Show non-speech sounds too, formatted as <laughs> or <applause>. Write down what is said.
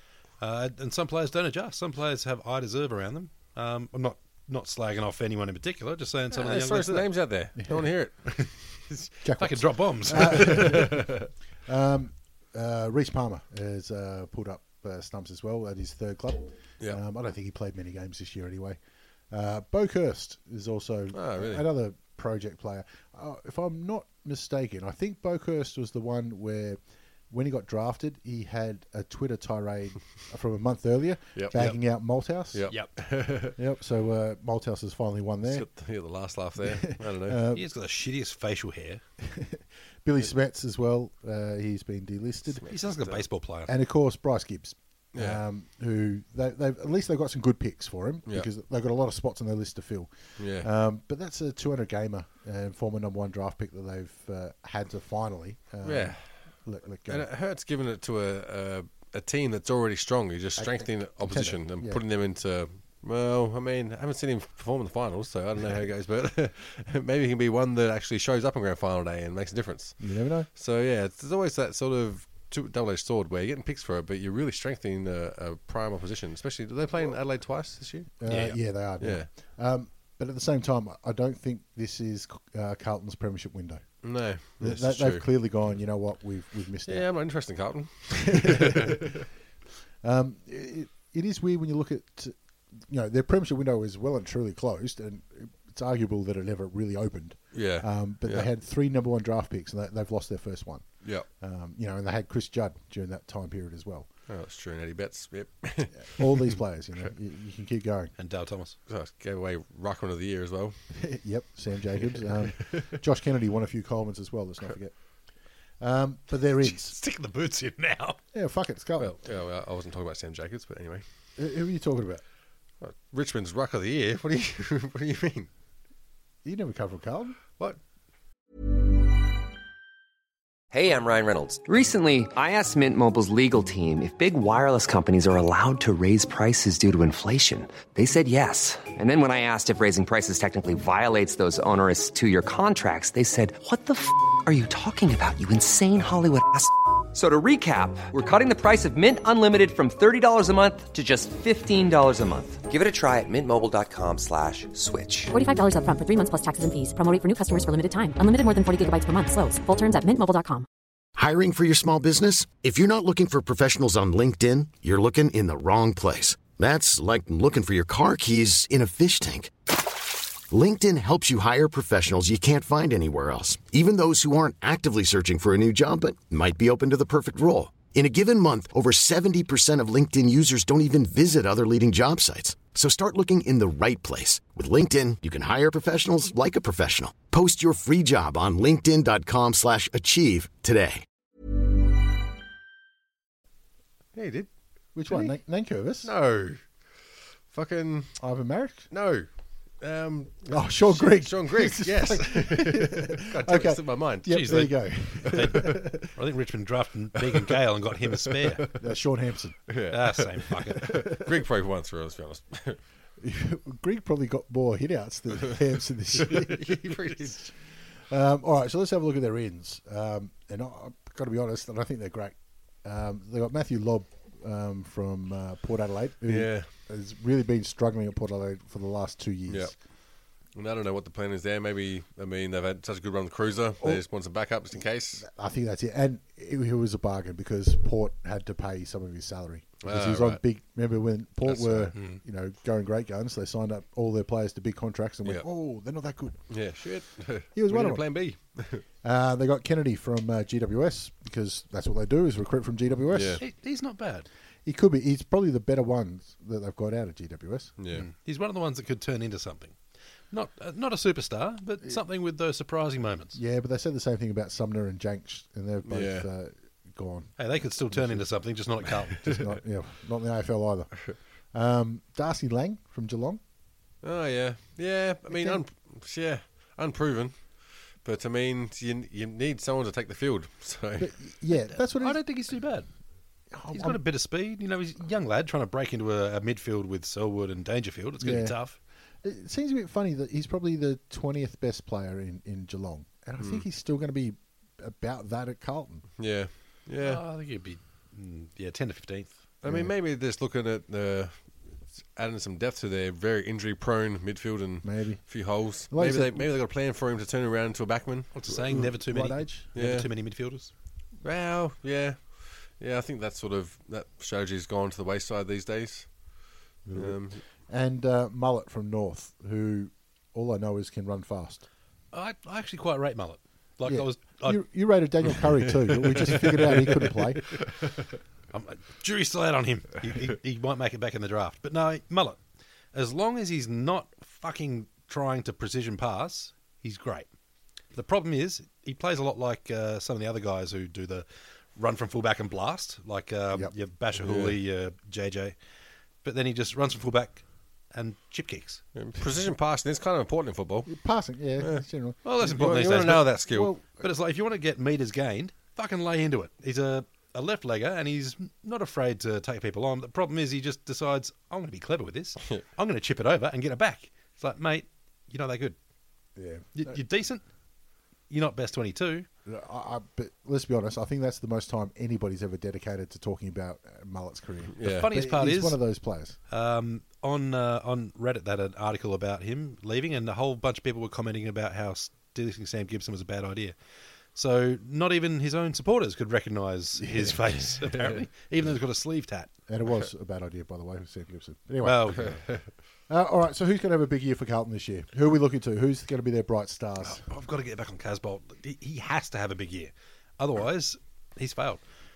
Uh, and some players don't adjust. Some players have I deserve around them. Um, I'm not not slagging off anyone in particular. Just saying some Some of the young throw lads some that- names out there. Don't want to hear <laughs> it. Jack fucking Watts. drop bombs. Uh, Um, uh, Reese Palmer has uh, pulled up uh, stumps as well at his third club. Yeah. Um, I don't think he played many games this year anyway. Uh, Bo Kirst is also Oh, really? another project player. Uh, if I'm not mistaken, I think Bo Kirst was the one where. When he got drafted, he had a Twitter <laughs> tirade from a month earlier, Yep. bagging out Malthouse. Yep. yep. Yep, So uh, Malthouse has finally won It's there. got the, yeah, the last <laughs> laugh there. I don't Uh, know. He's got the shittiest facial hair. Billy Smets as well. Uh, he's been delisted. He sounds like a baseball player. and of course Bryce Gibbs, Yeah. um, who they, they've at least they've got some good picks for him Yeah. because they've got a lot of spots on their list to fill. yeah. Um, but that's a 200 gamer and former number one draft pick that they've uh, had to finally um, Yeah. let, let go. And uh, it hurts giving it to a, a a team that's already strong. You're just strengthening <laughs> opposition and yeah. putting them into. Well, I mean, I haven't seen him perform in the finals, so I don't know how it goes. But <laughs> maybe he can be one that actually shows up on grand final day and makes a difference. you never know. So yeah, it's- there's always that sort of two- double-edged sword where you're getting picks for it, but you're really strengthening a, a prime opposition. Especially, do they play in Adelaide twice this year? Uh, yeah, Yeah. they are. Yeah. Um, But at the same time, I don't think this is uh, Carlton's premiership window. No, They, that's they, true. have clearly gone. You know what? We've we've missed yeah, out. I'm not interested in Carlton. Um, it, it is weird when you look at you know their premiership window is well and truly closed, and it's arguable that it never really opened. Yeah, Um, but Yeah. they had three number one draft picks, and they, they've lost their first one. yeah. Um, you know, and they had Chris Judd during that time period as well. Oh, that's true. And Eddie Betts. Yep. <laughs> All these players, you know, you, you can keep going. And Dale Thomas. <laughs> So I gave away Ruckman of the Year as well. <laughs> yep, Sam Jacobs, <laughs> um, Josh Kennedy won a few Colemans as well. Let's not forget. Um, but there is, Stick the boots in now. yeah, fuck it, it's going. Well, yeah, well, I wasn't talking about Sam Jacobs, but anyway. Who who are you talking about? Well, Richmond's Ruck of the Year. What do you <laughs> What do you mean? You never come from Carlton. What? Hey, I'm Ryan Reynolds. Recently, I asked Mint Mobile's legal team if big wireless companies are allowed to raise prices due to inflation. They said yes. And then when I asked if raising prices technically violates those onerous two year contracts, they said, What the f are you talking about, you insane Hollywood ass? f- a-" So to recap, we're cutting the price of Mint Unlimited from $30 a month to just $15 a month. Give it a try at mintmobile.com slash switch. $45 upfront for three months plus taxes and fees. Promo rate for new customers for limited time. Unlimited more than 40 gigabytes per month. Slows. Full terms at mintmobile.com. Hiring for your small business? If you're not looking for professionals on LinkedIn, you're looking in the wrong place. That's like looking for your car keys in a fish tank. LinkedIn helps you hire professionals you can't find anywhere else, even those who aren't actively searching for a new job but might be open to the perfect role. In a given month, over 70% of LinkedIn users don't even visit other leading job sites. So start looking in the right place. With LinkedIn, you can hire professionals like a professional. Post your free job on linkedin.com/achieve slash achieve today. Yeah, he did. Which Did one? he? Nan- Nankervis? No. Fucking Ivan Merrick? no. Um, Oh, Sean Grigg. <laughs> Sean Grigg. This is yes. <laughs> God <laughs> damn Okay. it, slipped my mind. Yep, Jeez, there you they- go. I think Richmond drafted <laughs> Deacon Gale and got him a spare. Uh, Sean Hampson. <laughs> Ah, same fucker. Greg probably won through. Let's be honest. <laughs> Greg probably got more hitouts than Hampson this year. <laughs> He really did. Um, all right, so let's have a look at their ins. Um, and I, I've got to be honest, and I think they're great. Um, they got Matthew Lobb um, from uh, Port Adelaide, who Yeah. has really been struggling at Port Adelaide for the last two years. Yeah. And I don't know what the plan is there. Maybe I mean they've had such a good run with Cruiser. Oh. They just want some backup just in case. I think that's it. And it, it was a bargain because Port had to pay some of his salary. Because he Ah, was on right. big. Remember when Port That's were, right. Hmm. you know, going great guns? They signed up all their players to big contracts and went, Yeah. "Oh, they're not that good." Yeah, shit. <laughs> He was We one of need a Plan <laughs> B. Uh, they got Kennedy from uh, GWS because that's what they do is recruit from GWS. Yeah. He- he's not bad. He could be. He's probably the better one that they've got out of GWS. Yeah. He's one of the ones that could turn into something. Not uh, not a superstar, but something with those surprising moments. Yeah, but they said the same thing about Sumner and Jenks, and they're both Yeah. uh, gone. Hey, they could still turn into something, just <laughs> not at Carlton. Just not, <laughs> yeah, not in the AFL <laughs> either. Um, Darcy Lang from Geelong. Oh yeah, yeah. I mean, un- Again- yeah, unproven. But I mean, you you need someone to take the field. <laughs> So But, yeah, that's what it I is. don't think he's too bad. Oh, He's I'm- got a bit of speed. You know, he's a young lad trying to break into a, a midfield with Selwood and Dangerfield. It's going to Yeah. be tough. It seems a bit funny that he's probably the twentieth best player in, in Geelong, and I Hmm. think he's still going to be about that at Carlton. yeah, yeah. Oh, I think he'd be, mm, yeah, 10 to 15th. I mean, maybe just looking at the adding some depth to their very injury prone midfield and Maybe. a few holes. Like you maybe they said- maybe they got a plan for him to turn around into a backman. What's the saying? Never too many. Right Mm. age? Never Yeah. too many midfielders. Well, yeah, yeah. I think that sort of that strategy's gone to the wayside these days. Um, And uh, Mullet from North, who all I know is can run fast. I, I actually quite rate Mullet. Like Yeah. I was, I, you, you rated Daniel Curry too, but we <laughs> just figured out he couldn't play. I'm, jury's still out on him. <laughs> He, he, he won't make it back in the draft. But no, Mullet. As long as he's not fucking trying to precision pass, he's great. The problem is he plays a lot like uh, some of the other guys who do the run from fullback and blast, like um, Yep. you have Basher Hooley, uh, JJ. But then he just runs from fullback and chip kicks. precision passing is kind of important in football. Passing, yeah, generally. Well, that's You, important want these to days. know But, that skill. Well, but it's like if you want to get meters gained, fucking lay into it. He's a, a left legger and he's not afraid to take people on. The problem is he just decides, I'm going to be clever with this. I'm going to chip it over and get it back. It's like, mate, you're not that good. yeah. You, you're decent, You're not best 22. I, I, but let's be honest. I think that's the most time anybody's ever dedicated to talking about uh, Mullet's career. Yeah. The funniest But part he's is one of those players. um, on uh, on Reddit they had an article about him leaving, and a whole bunch of people were commenting about how s- delisting Sam Gibson was a bad idea. So not even his own supporters could recognise his face <laughs> apparently, even though he's got a sleeve tat. And it <laughs> was a bad idea, by the way, for Sam Gibson. Anyway, Well, uh, all right. So who's going to have a big year for Carlton this year? Who are we looking to? Who's going to be their bright stars? Oh. I've got to get back on Casbolt. He- He has to have a big year, otherwise he's failed.